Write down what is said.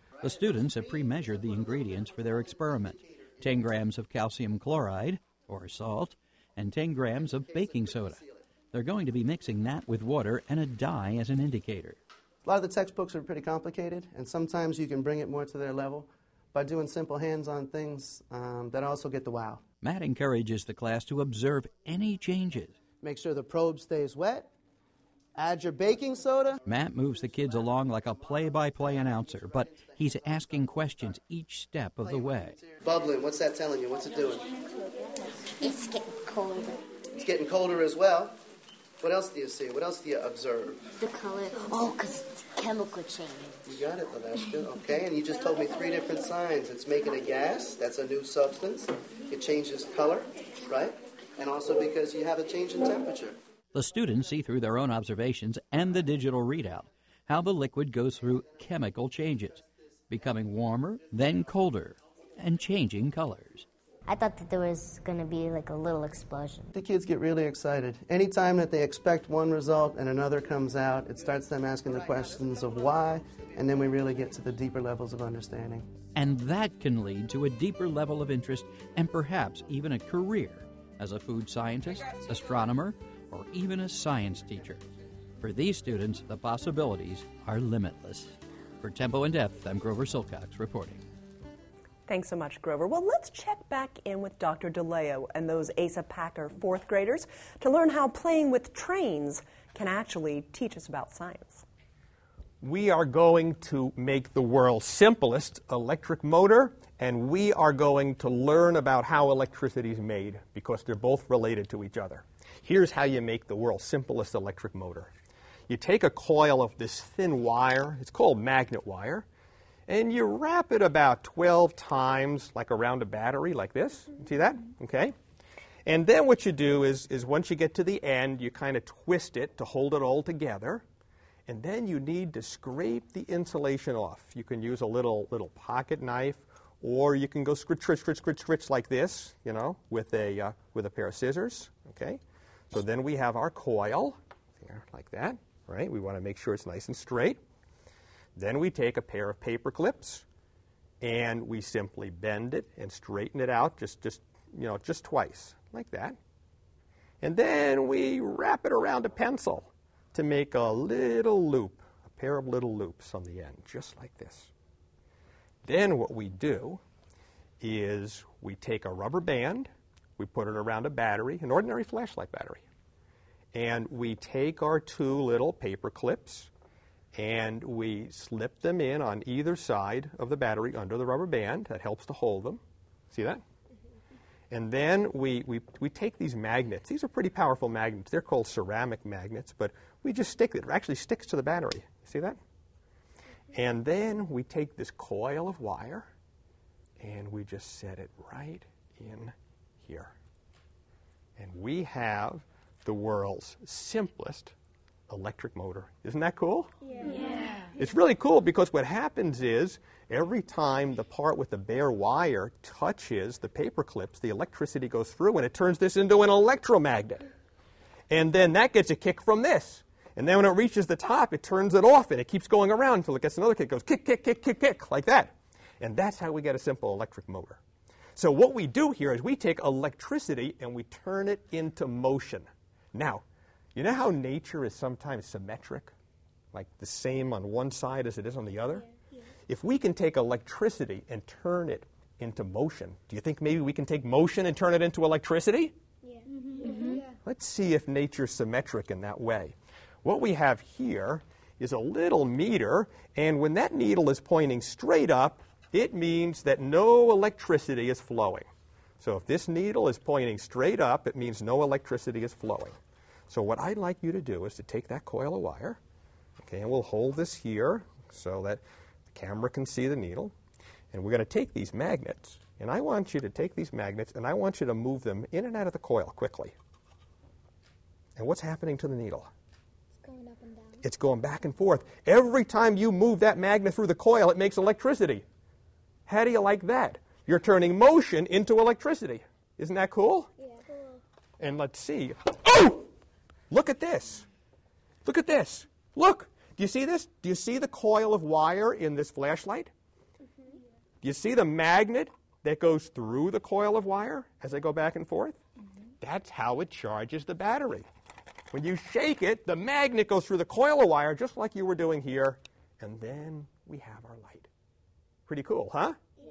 The students have pre measured the ingredients for their experiment 10 grams of calcium chloride, or salt, and 10 grams of baking soda. They're going to be mixing that with water and a dye as an indicator. A lot of the textbooks are pretty complicated, and sometimes you can bring it more to their level by doing simple hands on things um, that also get the wow. Matt encourages the class to observe any changes. Make sure the probe stays wet. Add your baking soda. Matt moves the kids along like a play by play announcer, but he's asking questions each step of the way. Bubbling, what's that telling you? What's it doing? It's getting colder. It's getting colder as well. What else do you see? What else do you observe? The color. Oh, because it's chemical change. You got it, well. Okay, and you just told me three different signs. It's making a gas, that's a new substance. It changes color, right? And also because you have a change in temperature. The students see through their own observations and the digital readout how the liquid goes through chemical changes, becoming warmer, then colder, and changing colors. I thought that there was going to be like a little explosion. The kids get really excited. Anytime that they expect one result and another comes out, it starts them asking the questions of why, and then we really get to the deeper levels of understanding. And that can lead to a deeper level of interest and perhaps even a career as a food scientist, astronomer, or even a science teacher. For these students, the possibilities are limitless. For Tempo in Depth, I'm Grover Silcox reporting. Thanks so much, Grover. Well, let's check back in with Dr. DeLeo and those Asa Packer fourth graders to learn how playing with trains can actually teach us about science. We are going to make the world's simplest electric motor, and we are going to learn about how electricity is made because they're both related to each other. Here's how you make the world's simplest electric motor. You take a coil of this thin wire, it's called magnet wire, and you wrap it about 12 times like around a battery like this. See that? Okay. And then what you do is, is once you get to the end, you kind of twist it to hold it all together. And then you need to scrape the insulation off. You can use a little little pocket knife, or you can go scritch, scritch, scritch, scritch, like this, you know, with a uh, with a pair of scissors. Okay. So then we have our coil, there, like that. Right. We want to make sure it's nice and straight. Then we take a pair of paper clips and we simply bend it and straighten it out just, just, you know, just twice, like that. And then we wrap it around a pencil to make a little loop, a pair of little loops on the end, just like this. Then what we do is we take a rubber band, we put it around a battery, an ordinary flashlight battery, and we take our two little paper clips and we slip them in on either side of the battery under the rubber band. That helps to hold them. See that? And then we, we, we take these magnets. These are pretty powerful magnets. They're called ceramic magnets, but we just stick it. It actually sticks to the battery. See that? And then we take this coil of wire and we just set it right in here. And we have the world's simplest electric motor. Isn't that cool? Yeah. yeah. It's really cool because what happens is every time the part with the bare wire touches the paper clips, the electricity goes through and it turns this into an electromagnet. And then that gets a kick from this. And then when it reaches the top, it turns it off and it keeps going around until it gets another kick. It goes kick, kick, kick, kick, kick, like that. And that's how we get a simple electric motor. So what we do here is we take electricity and we turn it into motion. Now, you know how nature is sometimes symmetric? Like the same on one side as it is on the other? Yeah, yeah. If we can take electricity and turn it into motion, do you think maybe we can take motion and turn it into electricity? Yeah. Mm-hmm. let's see if nature's symmetric in that way. What we have here is a little meter, and when that needle is pointing straight up, it means that no electricity is flowing. So if this needle is pointing straight up, it means no electricity is flowing. So what I'd like you to do is to take that coil of wire, okay, and we'll hold this here so that the camera can see the needle. And we're going to take these magnets, and I want you to take these magnets and I want you to move them in and out of the coil quickly. And what's happening to the needle? It's going up and down. It's going back and forth. Every time you move that magnet through the coil, it makes electricity. How do you like that? You're turning motion into electricity. Isn't that cool? Yeah. Cool. And let's see. Oh! Look at this. Look at this. Look. Do you see this? Do you see the coil of wire in this flashlight? Mm-hmm. Do you see the magnet that goes through the coil of wire as they go back and forth? Mm-hmm. That's how it charges the battery. When you shake it, the magnet goes through the coil of wire just like you were doing here, and then we have our light. Pretty cool, huh?